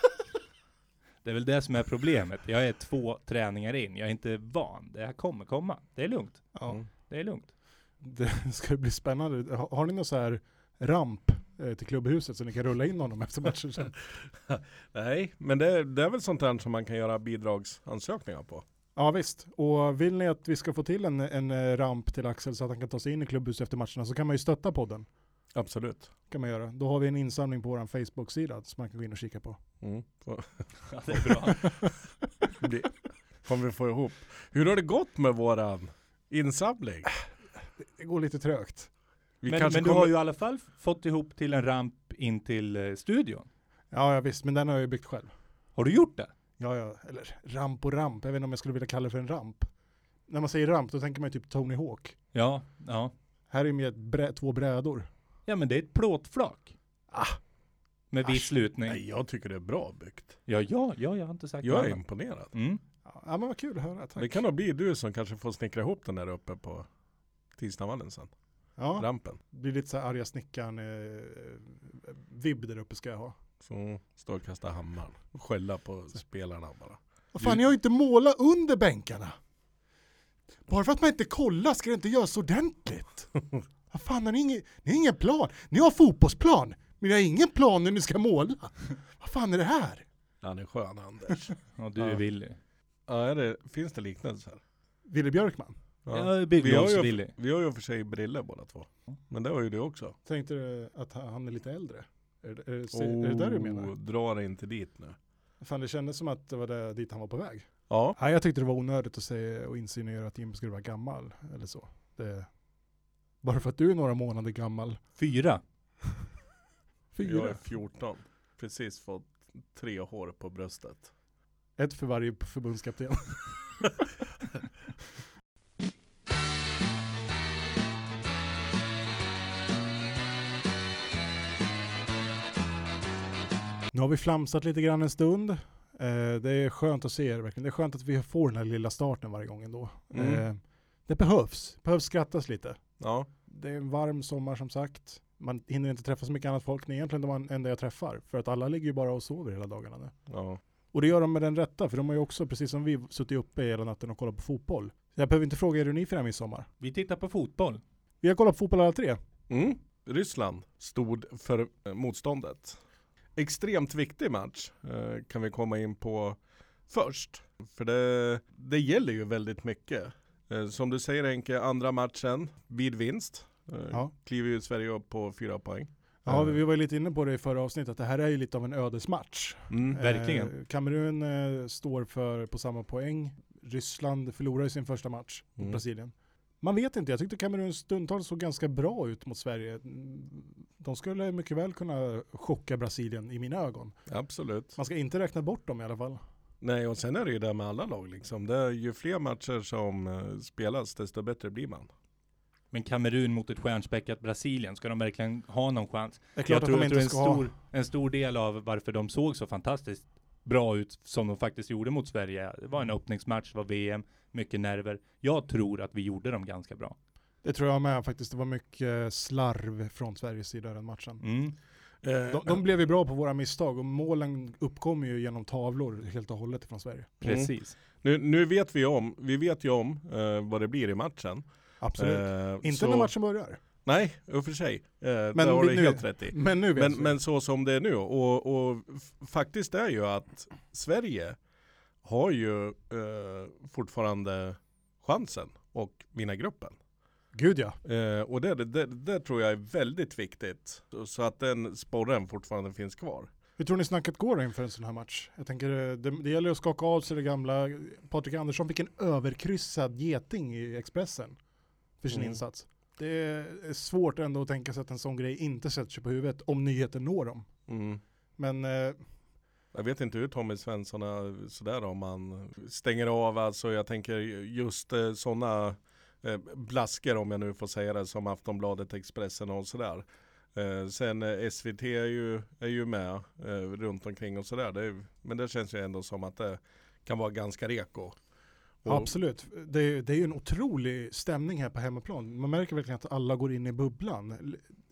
Det är väl det som är problemet. Jag är två träningar in. Jag är inte van. Det här kommer komma. Det är lugnt. Ja. Mm. Det är lugnt. Det ska ju bli spännande. Har, har ni någon så här ramp eh, till klubbhuset så ni kan rulla in honom efter matchen sen? Nej, men det, det är väl sånt där som man kan göra bidragsansökningar på. Ja visst, och vill ni att vi ska få till en, en eh, ramp till Axel så att han kan ta sig in i klubbhuset efter matcherna så kan man ju stötta podden. Absolut. Kan man göra. Då har vi en insamling på vår Facebook-sida som man kan gå in och kika på. Mm. Får- Ja, det är bra. det blir- Kommer vi få ihop. Hur har det gått med våran insamling? Det går lite trögt. men Vi men kanske du kommer- har ju i alla fall fått ihop till en ramp in till eh, studion. Ja, ja visst, men den har jag ju byggt själv. Har du gjort det? Ja, ja, eller ramp och ramp, jag vet inte om jag skulle vilja kalla det för en ramp. När man säger ramp då tänker man ju typ Tony Hawk. Ja, ja. Här är ju med ett brä- två brädor. Ja men det är ett plåtflak. Ah. Med viss slutning. Nej, jag tycker det är bra byggt. Ja, ja, ja, jag har inte sagt Jag något är annat. imponerad. Mm. Ja, men vad kul att höra, tack. Det kan nog bli du som kanske får snickra ihop den där uppe på Tisnavallen sen. ja, Rampen. det blir lite så här arga snickaren eh, vibb där uppe ska jag ha. Så står och kastar hammaren och skälla på spelarna bara. Vad fan, ni har ju inte målat under bänkarna. Bara för att man inte kollar ska det inte göras ordentligt. Vad fan, har ni, ingen, ni har ingen plan. Ni har fotbollsplan, men ni har ingen plan när ni ska måla. Vad fan är det här? Han är skön Anders. Ja, du Ja. är Willy. ja, är det, finns det liknelser? Willy Björkman, Ja, ja Vi har, ju, Billy. vi har ju för sig briller båda två. Men det har ju du också. tänkte du att han han är lite äldre? Är det, är det, är det där du menar? Dra dig inte dit nu. Fan, det kändes som att det var där, dit han var på väg. Ja, Nej, jag tyckte det var onödigt att säga och insinuera att Jim skulle vara gammal eller så. Det, bara för att du är några månader gammal. Fyra. jag är Fyra. 14. Precis fått tre hår på bröstet. Ett för varje förbundskapten. Nu har vi flamsat lite grann en stund. Eh, det är skönt att se er verkligen. Det är skönt att vi får den här lilla starten varje gång ändå. Mm. Eh, det behövs. behövs skrattas lite. Ja, Det är en varm sommar som sagt. Man hinner inte träffa så mycket annat folk. Ni är egentligen de enda jag träffar. För att alla ligger ju bara och sover hela dagarna nu. ja. Och det gör de med den rätta, för de har ju också, precis som vi, suttit uppe hela natten och kollat på fotboll. Jag behöver inte fråga er hur ni firar midsommar. Vi tittar på fotboll. Vi har kollat på fotboll alla tre. Mm. Ryssland stod för eh, motståndet. Extremt viktig match eh, kan vi komma in på först. För det, det gäller ju väldigt mycket. Eh, som du säger Henke, andra matchen vid vinst. Eh, Ja. Kliver ju Sverige upp på fyra poäng. Ja, Eh, vi var ju lite inne på det i förra avsnittet, att det här är ju lite av en ödesmatch. mm. Verkligen. Eh, Kamerun eh, står för på samma poäng. Ryssland förlorar ju sin första match mot Mm. Brasilien. Man vet inte, jag tyckte Kamerun stundtals såg ganska bra ut mot Sverige. De skulle mycket väl kunna chocka Brasilien i mina ögon. Mm. Absolut. Man ska inte räkna bort dem i alla fall. Nej, och sen är det ju det med alla lag liksom. Det är ju fler matcher som eh, spelas, desto bättre blir man. Men Kamerun mot ett stjärnspäckat Brasilien, ska de verkligen ha någon chans? Det är klart jag tror, att de jag tror inte en, ska ha... stor, en stor del av varför de såg så fantastiskt bra ut som de faktiskt gjorde mot Sverige. Det var en öppningsmatch, det var VM, mycket nerver. Jag tror att vi gjorde dem ganska bra. Det tror jag med faktiskt. Det var mycket slarv från Sveriges sida i den matchen. Mm. De, de blev ju bra på våra misstag och målen uppkommer ju genom tavlor helt och hållet från Sverige. Precis. Nu, nu vet vi om, vi vet ju om eh, vad det blir i matchen. Absolut. Eh, Inte så- när matchen börjar. Nej, i och för sig. Eh, men Men det har vi- du nu- helt rätt i. Men nu vet Men, vi. men så som det är nu, och, och f- faktiskt är ju att Sverige har ju eh, fortfarande chansen och vinna gruppen. Gud ja. Eh, och det, det, det tror jag är väldigt viktigt. Så- Så att den sporren fortfarande finns kvar. Hur tror ni snacket går inför en sån här match? Jag tänker, eh, det, det gäller att skaka av sig det gamla. Patrik Andersson fick en överkryssad geting i Expressen för sin Mm. insats. Det är svårt ändå att tänka sig att en sån grej inte sätter sig på huvudet om nyheten når dem. Men eh, Mm. Jag vet inte hur Tommy Svensson är sådär om man stänger av, alltså jag tänker just eh, sådana eh, blaskor om jag nu får säga det som Aftonbladet, Expressen och sådär. Eh, sen eh, SVT är ju, är ju med eh, runt omkring och sådär. Det är, men det känns ju ändå som att det kan vara ganska reko. Och- Absolut. Det, det är ju en otrolig stämning här på hemmaplan. Man märker verkligen att alla går in i bubblan.